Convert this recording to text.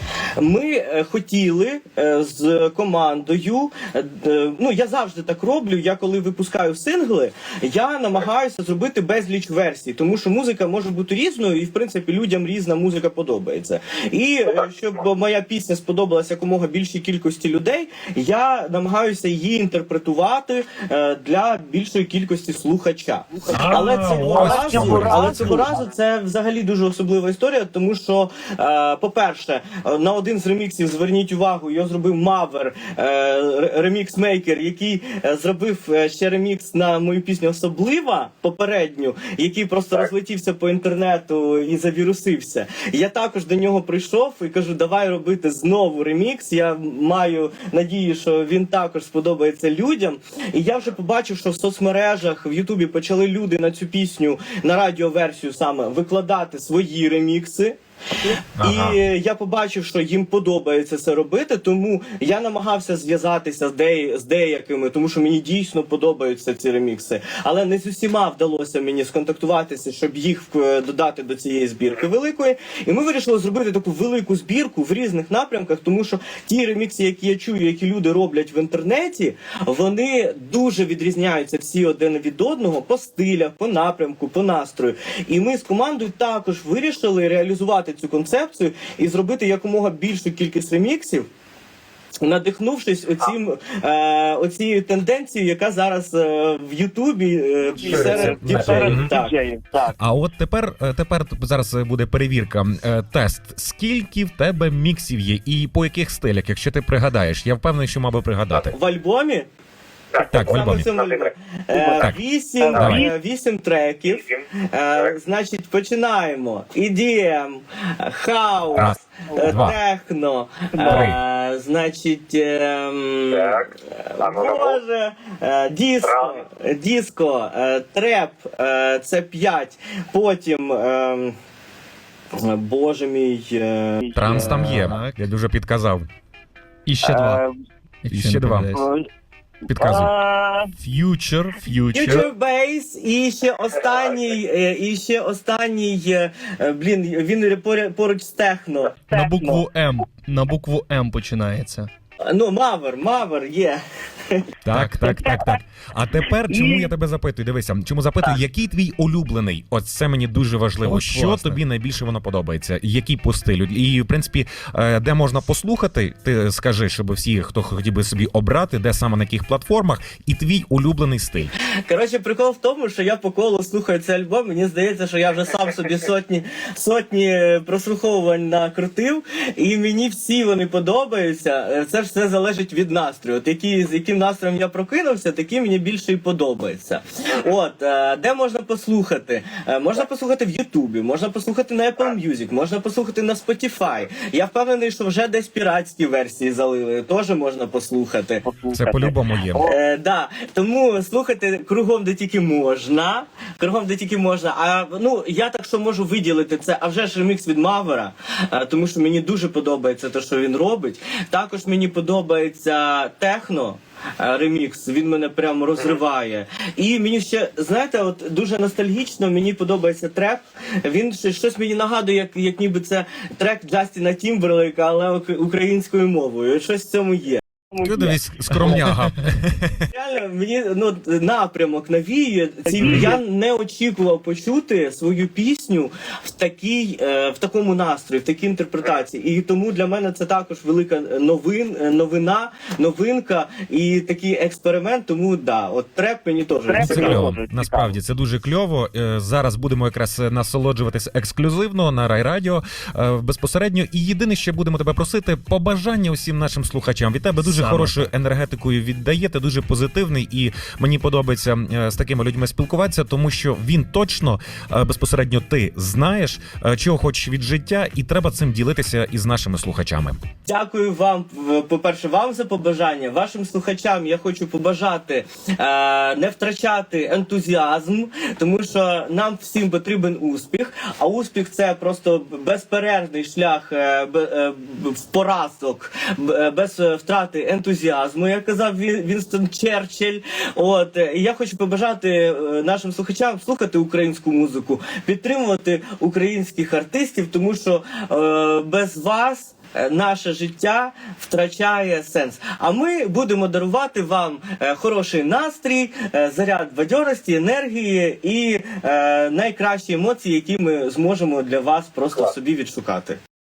Ми хотіли з командою. Ну я завжди так роблю. Я коли випускаю сингли, я намагаюся зробити безліч версій, тому що музика може бути різною, і в принципі людям різна музика подобається. І щоб моя пісня сподобалася якомога більшій кількості людей, я намагаюся її інтерпретувати е, для більшої кількості слухача. Але цього разу, але цього разу це взагалі дуже особлива історія, тому що, е, по-перше, е, на один з реміксів зверніть увагу, його зробив Мавер, е, ремікс-мейкер, який зробив ще ремікс на мою пісню Особлива попередню, який просто розлетівся по інтернету і завірусився. Я також до нього прийшов і кажу, давай робити знову ремікс. Я маю надію, що він також сподобається людям. І я вже побачив, що в соцмережах в Ютубі почали люди на цю пісню на радіоверсію саме викладати свої ремікси. Ага. І я побачив, що їм подобається це робити, тому я намагався зв'язатися з, деї, з деякими, тому що мені дійсно подобаються ці ремікси. Але не з усіма вдалося мені сконтактуватися, щоб їх е, додати до цієї збірки великої. І ми вирішили зробити таку велику збірку в різних напрямках, тому що ті ремікси, які я чую, які люди роблять в інтернеті, вони дуже відрізняються всі один від одного по стилях, по напрямку, по настрою. І ми з командою також вирішили реалізувати цю концепцію і зробити якомога більшу кількість реміксів. Надихнувшись оцім е, оцією тенденцією, яка зараз е, в Ютубі е, серед діджеїв. Так. Так. А от тепер, е, тепер зараз буде перевірка, е, тест. Скільки в тебе міксів є, і по яких стилях, якщо ти пригадаєш? Я впевнений, що мав би пригадати. В альбомі Так, в саме альбомі. цьому. Е, Так. Вісім, Давай. е, вісім треків. Е, значить, починаємо. EDM, хаус, Раз, е, два, техно, три. е, значить, ем, Так. А ну, ну, ну. Боже, е, диско, е, диско, е, треп, е, це п'ять. Потім. ем, Боже мій. е, Транс там є. Так. Я дуже підказав. І ще два. Е, якщо ще не два. помиляюсь. Підказуй. е, Ф'ючер, Future. Future Bass і ще останній, е, і ще останній, е, е, блін, він поря- поруч з техно. На букву М. На букву М починається. Ну, Мавер, Мавер є. Так, так, так, так. А тепер чому я тебе запитую? Дивися, чому запитую, який твій улюблений? От це мені дуже важливо. От, що власне. тобі найбільше воно подобається? Який по стилю? І в принципі, е, де можна послухати, ти скажи, щоб всі, хто хотів би собі обрати, де саме на яких платформах, і твій улюблений стиль. Коротше, прикол в тому, що я по колу слухаю цей альбом. Мені здається, що я вже сам собі сотні сотні прослуховувань накрутив, і мені всі вони подобаються. Е, Це ж все залежить від настрою. От які, з яким настроєм я прокинувся, таким мені більше і подобається. От е, де можна послухати? Е, Можна послухати в Ютубі, можна послухати на Apple Music, можна послухати на Spotify. Я впевнений, що вже десь піратські версії залили. Теж можна послухати. Це по-любому є. Е, да. Тому слухайте кругом, де тільки можна. Кругом, де тільки можна. А ну я так що можу виділити це, а вже ж ремікс від Мавера, е, тому що мені дуже подобається те, що він робить. Також мені подобається техно. е, Ремікс, він мене прям розриває. І мені ще, знаєте, от дуже ностальгічно, мені подобається трек. Він ще щось мені нагадує, як, як ніби це трек Джастіна Тімберлейка, але українською мовою. Щось в цьому є. Ти дивись, скромняга. Реально, мені ну напрямок навіює. Ці я не очікував почути свою пісню в такій, е, в такому настрої, в такій інтерпретації. І тому для мене це також велика новин, е, новина, новинка і такий експеримент. Тому да, от треп мені теж Це кльово. Насправді це дуже кльово. Е, Зараз будемо якраз насолоджуватися ексклюзивно на райрадіо е, безпосередньо. І єдине, що будемо тебе просити, побажання усім нашим слухачам. Від тебе дуже Саме хорошою енергетикою віддаєте, дуже позитивний, і мені подобається е, з такими людьми спілкуватися, тому що він точно е, безпосередньо ти знаєш, е, чого хочеш від життя, і треба цим ділитися із нашими слухачами. Дякую вам, по-перше, вам за побажання. Вашим слухачам я хочу побажати не втрачати ентузіазм, тому що нам всім потрібен успіх. А успіх це просто безперервний шлях поразок, без втрати ентузіазму, як казав Він- Вінстон Черчилль. От е, я хочу побажати е, нашим слухачам слухати українську музику, підтримувати українських артистів, тому що е, без вас. е, Наше життя втрачає сенс. А ми будемо дарувати вам хороший настрій, заряд бадьорості, енергії і найкращі емоції, які ми зможемо для вас просто в собі відшукати.